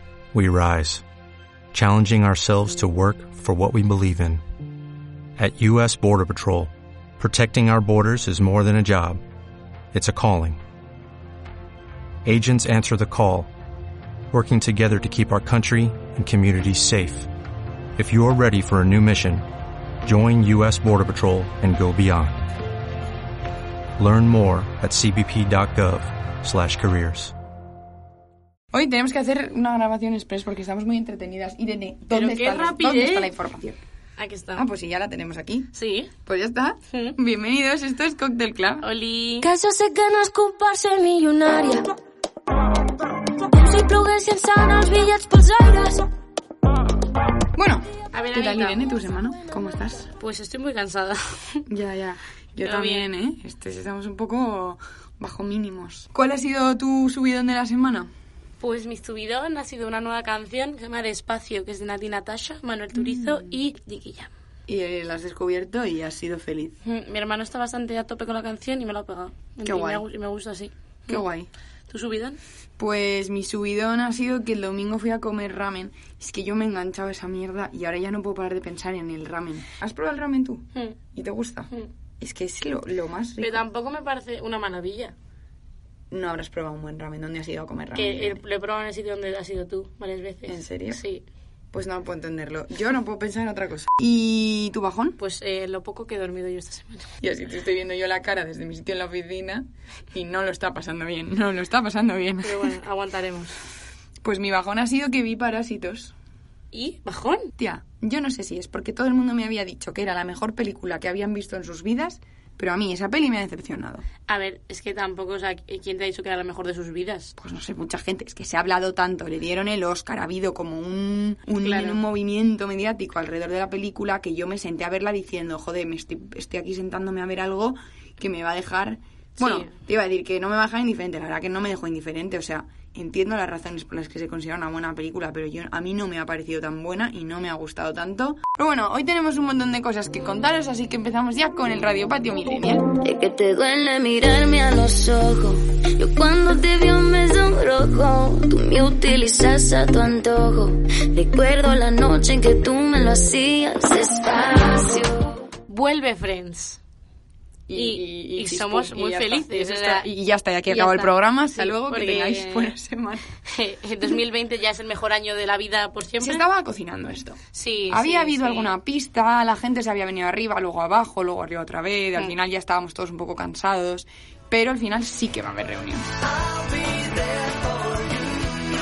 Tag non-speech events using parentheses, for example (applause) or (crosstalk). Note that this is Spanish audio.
we rise, challenging ourselves to work for what we believe in. At U.S. Border Patrol, protecting our borders is more than a job, it's a calling. Agents answer the call, working together to keep our country and communities safe. If you're ready for a new mission, join U.S. Border Patrol and go beyond. Learn more at cbp.gov slash careers. Hoy tenemos que hacer una grabación express porque estamos muy entretenidas. Irene, Pero ¿dónde, qué está, la- rapidez. ¿dónde está la información? Aquí está. Ah, pues sí, ya la tenemos aquí. Sí. Pues ya está. Sí. Bienvenidos, esto es Cocktail Club. Oli. Que yo sé que no es culpa ser milionària. Com si ploguessin sant els bitllets pels aires. Bueno, A ver, ¿qué tal Anita. Irene, tu semana? ¿Cómo estás? Pues estoy muy cansada. (laughs) Ya, ya. Yo Yo también, ¿eh? Este, estamos un poco bajo mínimos. ¿Cuál ha sido tu subidón de la semana? Pues mi subidón ha sido una nueva canción que se llama Despacio, que es de Nati Natasha, Manuel Turizo Mm. y Nicky Jam. Y eh, la has descubierto y has sido feliz. Mm, Mi hermano está bastante a tope con la canción y me lo ha pegado. Qué y, guay. Me, gu- y me gusta así. Qué guay. ¿Tu subidón? Pues mi subidón ha sido que el domingo fui a comer ramen. Es que yo me he enganchado a esa mierda y ahora ya no puedo parar de pensar en el ramen. ¿Has probado el ramen tú? Mm. ¿Y te gusta? Mm. Es que es lo, lo más Pero rico. tampoco me parece una maravilla. No habrás probado un buen ramen. ¿Dónde has ido a comer ramen? Que eh, lo he probado en el sitio donde has ido tú varias veces. ¿En serio? Sí. Pues no puedo entenderlo. Yo no puedo pensar en otra cosa. ¿Y tu bajón? Pues eh, lo poco que he dormido yo esta semana. (laughs) Y así te estoy viendo yo la cara desde mi sitio en la oficina y no lo está pasando bien. No lo está pasando bien. Pero bueno, aguantaremos. (laughs) Pues mi bajón ha sido que vi Parásitos. ¿Y? ¿Bajón? Tía, yo no sé si es porque todo el mundo me había dicho que era la mejor película que habían visto en sus vidas, pero a mí esa peli me ha decepcionado. A ver, es que tampoco, o sea, ¿quién te ha dicho que era la mejor de sus vidas? Pues no sé, mucha gente, es que se ha hablado tanto, le dieron el Oscar, ha habido como un, un, Claro. un movimiento mediático alrededor de la película que yo me senté a verla diciendo, joder, me estoy, estoy aquí sentándome a ver algo que me va a dejar... Bueno, Sí. te iba a decir que no me va a dejar indiferente, la verdad que no me dejó indiferente, o sea, entiendo las razones por las que se considera una buena película, pero yo, a mí no me ha parecido tan buena y no me ha gustado tanto. Pero bueno, hoy tenemos un montón de cosas que contaros, así que empezamos ya con el Radio Patio Millennial. Es que te duele mirarme a los ojos. Yo cuando te vio me sonrojo. Tú me utilizas a tu antojo. Recuerdo la noche en que tú me lo hacías despacio. Vuelve Friends. (laughs) Y- y somos muy ya felices, está, y eso o sea, está, y ya está, y aquí y ya acaba el está. programa. Hasta Sí, luego, que porque- tengáis buena semana. El 2020 ya es el mejor año de la vida por siempre. Se estaba cocinando esto. Sí, había sí, habido sí. alguna pista, la gente se había venido arriba, luego abajo, luego arriba otra vez, al Mm. final ya estábamos todos un poco cansados, pero al final sí que va a haber reunión.